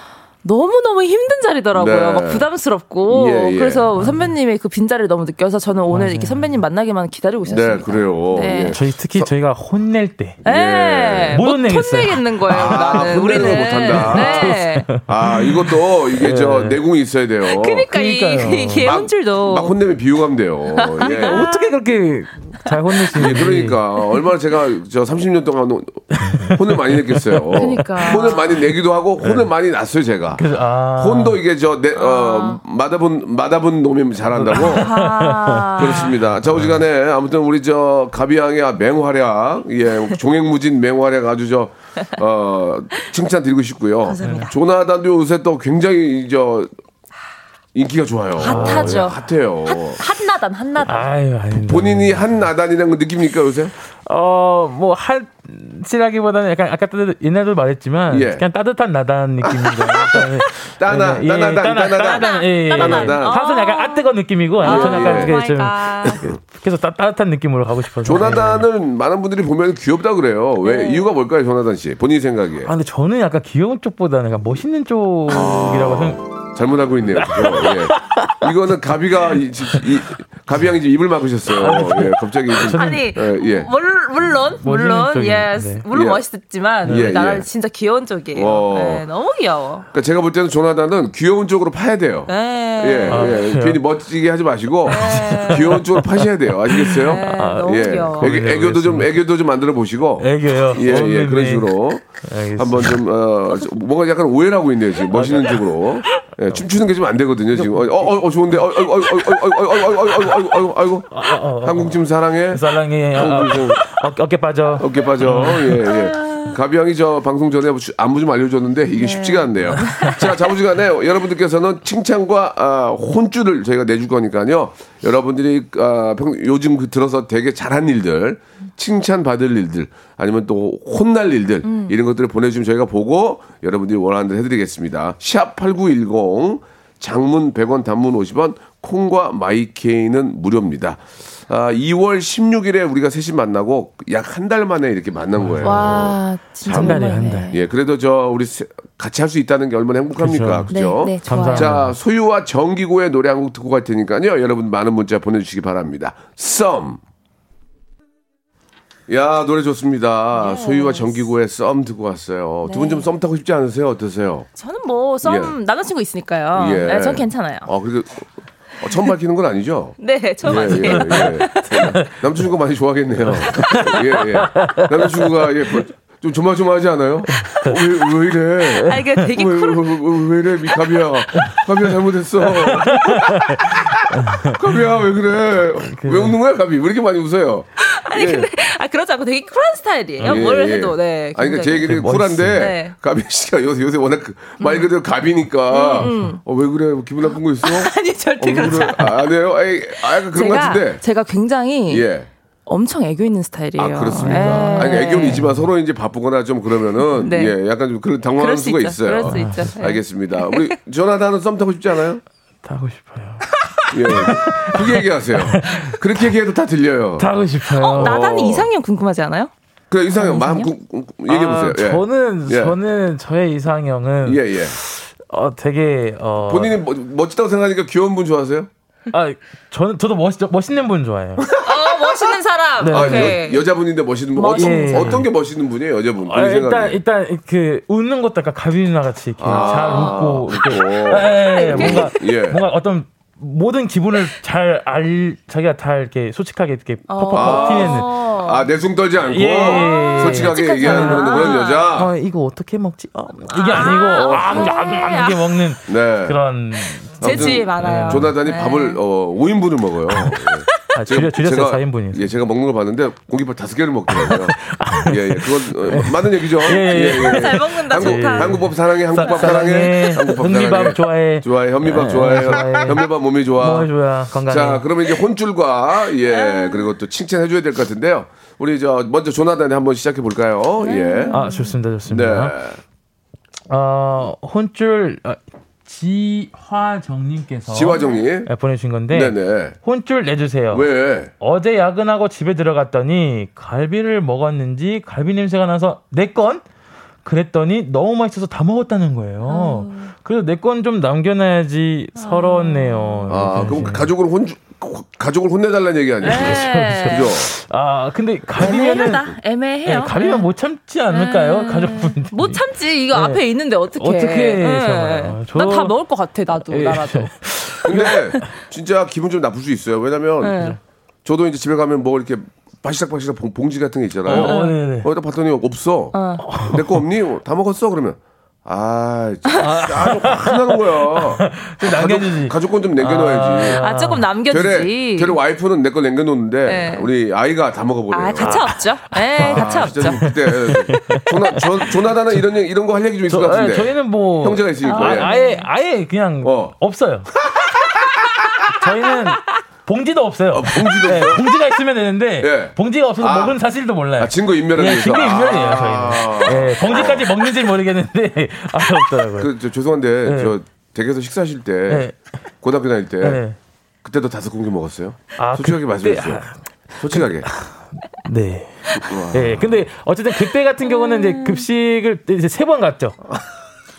너무너무 힘든 자리더라고요. 네. 막 부담스럽고. 예, 예. 그래서 선배님의 그 빈자리를 너무 느껴서 저는 오늘 이렇게 선배님 만나기만 기다리고 있었습니다. 네, 그래요. 네. 예. 저희 특히 저희가 혼낼 때 예. 예. 못 못 혼내겠어요. 혼내겠는 거예요. 아, 혼내는 나는 걸 우리는. 못한다. 네. 아, 이것도 이게 저 네. 내공이 있어야 돼요. 그러니까 이, 그러니까요. 이 개운질도 막 혼내면 비호감 돼요. 예. 어떻게 그렇게 잘 예, 혼내시는지 그러니까 얼마나 제가 저 30년 동안 혼을 많이 냈겠어요. 그러니까. 혼을 많이 내기도 하고 혼을 많이 났어요 제가. 예. 그래서 아 혼도 이게 저 내, 어, 마다본 마다본 놈이 잘한다고. 아. 그렇죠. 그렇습니다. 자 오지간에 아무튼 우리 저 가비양의 맹활약, 예 종횡무진 맹활약 아주 저 어, 칭찬 드리고 싶고요. 감사합니다. 조나단도 요새 또 굉장히 저 인기가 좋아요. 핫하죠. 예, 핫해요. 한나단 한나단. 아유 아닙니다. 본인이 한 나단이라는 거 느낍니까 요새? 어뭐 한실하기보다는 약간 아까 따뜻 옛날에도 말했지만 예. 그냥 따뜻한 나단 느낌인데 네, 따나, 예, 따나단, 따나단. 따나단 따나단. 예, 사실 약간 아뜨거 느낌이고 아니, 저는 예, 약간 예. Oh 그게 좀 계속 따, 따뜻한 느낌으로 가고 싶어서 조나단을 많은 분들이 보면 귀엽다 그래요. 왜 이유가 뭘까요, 조나단 씨? 본인 생각에 아 근데 저는 약간 귀여운 쪽보다는 약간 멋있는 쪽이라고 아. 생각 잘못 알고 있네요. 그거. 예. 이거는 가비가 이, 지- 이- 가비 양이 지금 입을 막으셨어요. 예, 갑자기 지금, 아니 예, 물, 물론 물론 쪽이네. 예 네. 물론 예. 멋있지만 예, 나는 예. 진짜 귀여운 쪽이에요. 어. 예, 너무 귀여워. 그러니까 제가 볼 때는 조나단은 귀여운 쪽으로 파야 돼요. 예. 예, 아, 예. 그래요? 괜히 멋지게 하지 마시고 귀여운 쪽으로 파셔야 돼요. 아시겠어요? 네, 너무 예. 귀여워. 애교, 도좀 애교도 좀 만들어 보시고. 애교요 예, 예, 없는데. 네. 그런 식으로. 알겠습니다. 한번 좀, 어, 좀 뭔가 약간 오해를 하고 있네요, 지금. 멋있는 쪽으로. 예, 춤추는 게 좀 안 되거든요, 지금. 어, 어, 어, 좋은데. 어, 어, 어, 어, 어, 어, 어, 어, 어, 아이고, 아이고, 아이고. 한국팀 사랑해. 사랑해 아, 한국팀 어, 어깨 빠져 어깨 빠져. 예, 예. 가비 형이 저 방송 전에 주- 안무 좀 알려줬는데 이게 쉽지가 않네요. 자, 자부지간에 여러분들께서는 칭찬과 아, 혼쭐을 저희가 내줄 거니까요. 여러분들이 아, 평- 요즘 그 들어서 되게 잘한 일들, 칭찬 받을 일들, 아니면 또 혼날 일들 이런 것들을 보내주면 저희가 보고 여러분들이 원하는 대로 해드리겠습니다. 샵 #8910 장문 100원, 단문 50원, 콩과 마이케이는 무료입니다. 아, 2월 16일에 우리가 셋이 만나고 약 한 달 만에 이렇게 만난 거예요. 와 진짜 한 달이에요, 오랜만이네. 한 예, 그래도 저 우리 세- 같이 할 수 있다는 게 얼마나 행복합니까, 네, 그죠? 네, 좋아요. 감사합니다. 자, 소유와 정기고의 노래 한 곡 듣고 갈 테니까요. 여러분 많은 문자 보내주시기 바랍니다. 썸. 야, 노래 좋습니다. 네. 소유와 정기고의 썸 듣고 왔어요. 두 분 좀 썸 타고 싶지 않으세요? 어떠세요? 저는 뭐 썸 예. 남자친구 있으니까요. 예. 전 괜찮아요. 어, 그리고 어, 처음 밝히는 건 아니죠? 네, 저 예, 맞아요. 예, 예. 남자친구 많이 좋아하겠네요. 예, 예. 남자친구가 예, 뭐, 좀 조마조마하지 않아요? 어, 왜, 왜 이래? 아 이게 되게 왜, 쿨. 왜, 왜, 왜 이래, 미- 가비야. 가비야, 잘못했어. 가비야, 왜 그래? 왜 웃는 거야, 가비? 왜 이렇게 많이 웃어요? 아니 근데 아 그러지 않고 되게 쿨한 스타일이에요. 예, 뭘 예. 해도 네. 아니, 그러니까 굉장히. 제 얘기는 멋있어. 쿨한데, 네. 가비 씨가 요새, 요새 워낙 그- 말 그대로 가비니까, 어, 왜 그래? 뭐 기분 나쁜 거 있어? 아니 절대 어, 왜 음, 그렇지 그래? 아, 안 해요? 에이, 아, 약간 그런 거 같은데. 제가 제가 굉장히 예. 엄청 애교 있는 스타일이에요. 아, 그렇습니까? 예. 아니, 애교는 있지만 서로 이제 바쁘거나 좀 그러면은, 네. 예, 약간 좀 그런 당황할 그럴 수 수가 있죠. 있어요. 아, 그럴 수 있죠. 예. 알겠습니다. 우리 전화단은 썸 타고 싶지 않아요? 타고 싶어요 예. 그게 얘기하세요. 그렇게 얘기해도 다 들려요. 타고 싶어요 나단이 이상형 궁금하지 않아요? 그래, 이상형 마음 구, 얘기해보세요. 아, 예. 저는 예. 저는 저의 이상형은 예, 예. 어 되게 어 본인이 뭐, 멋, 멋지다고 생각하니까 귀여운 분 좋아하세요? 아 저는 저도 멋 멋있는 분 좋아해요. 어, 멋있는 사람. 네. 아, 오케이. 여, 자분인데 멋있는 분. 어떤, 멋있는 사람. 어떤 게 멋있는 분이에요, 여자분? 본인 아, 일단 생각에. 일단 그 웃는 것도 약간 가비 누나 같이 이렇게 아, 아. 잘 웃고 웃고. 예, 예, 뭔가 예. 뭔가 어떤 모든 기분을 잘 알 자기가 다 이렇게 솔직하게 이렇게 아. 퍽퍽퍽 티내는 아, 내숭 떨지 않고 예, 예, 예. 솔직하게 솔직하잖아. 얘기하는 그런, 그런 여자. 아 이거 어떻게 먹지? 어, 이게 아니고 아, 아, 아, 이게 먹는 네. 그런 재치 많아요. 조나단이 밥을 어, 5인분을 먹어요. 예. 아, 네. 줄여 줄였어요 4인분이. 예, 제가 먹는 걸 봤는데 고기밥 다섯 개를 먹더라고요. 예, 예, 그건 어, 맞는 얘기죠. 예, 예. 잘 먹는다, 한국, 좋다. 한국밥 사랑해, 한국밥 사랑해, 사랑해. 한국밥 현미밥 좋아해. 좋아해, 현미밥 예, 좋아해, 좋아해. 현미밥 몸이 좋아. 몸이 좋아, 건강해. 자, 그러면 이제 혼줄과 예, 그리고 또 칭찬해줘야 될 것 같은데요. 우리 저 먼저 조나단에 한번 시작해 볼까요? 예, 아 좋습니다 네, 좋습니다. 어, 혼줄 어, 지화정님께서 지화정님, 예, 보내주신 건데 네, 네, 혼줄 내주세요. 왜? 어제 야근하고 집에 들어갔더니 갈비를 먹었는지 갈비 냄새가 나서 내 건? 그랬더니 너무 맛있어서 다 먹었다는 거예요. 그래서 내 건 좀 남겨놔야지 아. 서러웠네요. 아, 이렇게 그럼 하시네요. 가족을 혼 가족을 혼내달라는 얘기 아니에요? 네. 그죠? 아 근데 가비면은 애매하다. 예, 네, 애매해요. 네. 가비면 못 참지 않을까요, 가족분들? 못 참지. 이거 네. 앞에 있는데 어떻게? 어떻게 참아요? 저- 난다 먹을 것 같아. 나도 예. 나라도. 근데 진짜 기분 좀 나쁠 수 있어요. 왜냐면 네. 저도 이제 집에 가면 뭐 이렇게 바시락바시락 봉- 봉지 같은 게 있잖아요. 어, 어, 네네. 거기다 봤더니 없어. 내 거 없니? 뭐 다 먹었어? 그러면 아, 진짜 아주 화나는 거야. 남겨주지. 가족, 가족 건좀 남겨놔야지. 아 조금 걔네, 남겨주지. 아, 걔네 와이프는 내 거 남겨놓는데 네. 우리 아이가 다 먹어버려요. 아 가차 없죠. 에 가차 아, 없죠. 진짜 좀 그때 조나, 조, 조나단은 이런 얘기- 이런 거 할 얘기 좀 있을 것 저, 같은데. 예, 저희는 뭐 형제가 있으니까, 아, 예. 아예 아예 그냥 어. 없어요. 저희는 봉지도 없어요. 아, 봉지도 예, 없어요? 봉지가 있으면 되는데 예. 봉지가 없어서 아. 먹은 사실도 몰라요. 아, 증거 인멸에 예, 대해서. 증거 인멸이에요 아. 저희는. 예, 봉지까지 먹는지 모르겠는데 아예 없더라고요. 그, 저, 죄송한데 네. 저 댁에서 식사하실 때 네. 고등학교 다닐 때 네. 그때도 다섯 공기 먹었어요? 아, 솔직하게 그때- 말씀해 주세요. 솔직하게. 네. 예, 근데 어쨌든 그때 같은 경우는 음. 이제 급식을 이제 세 번 갔죠.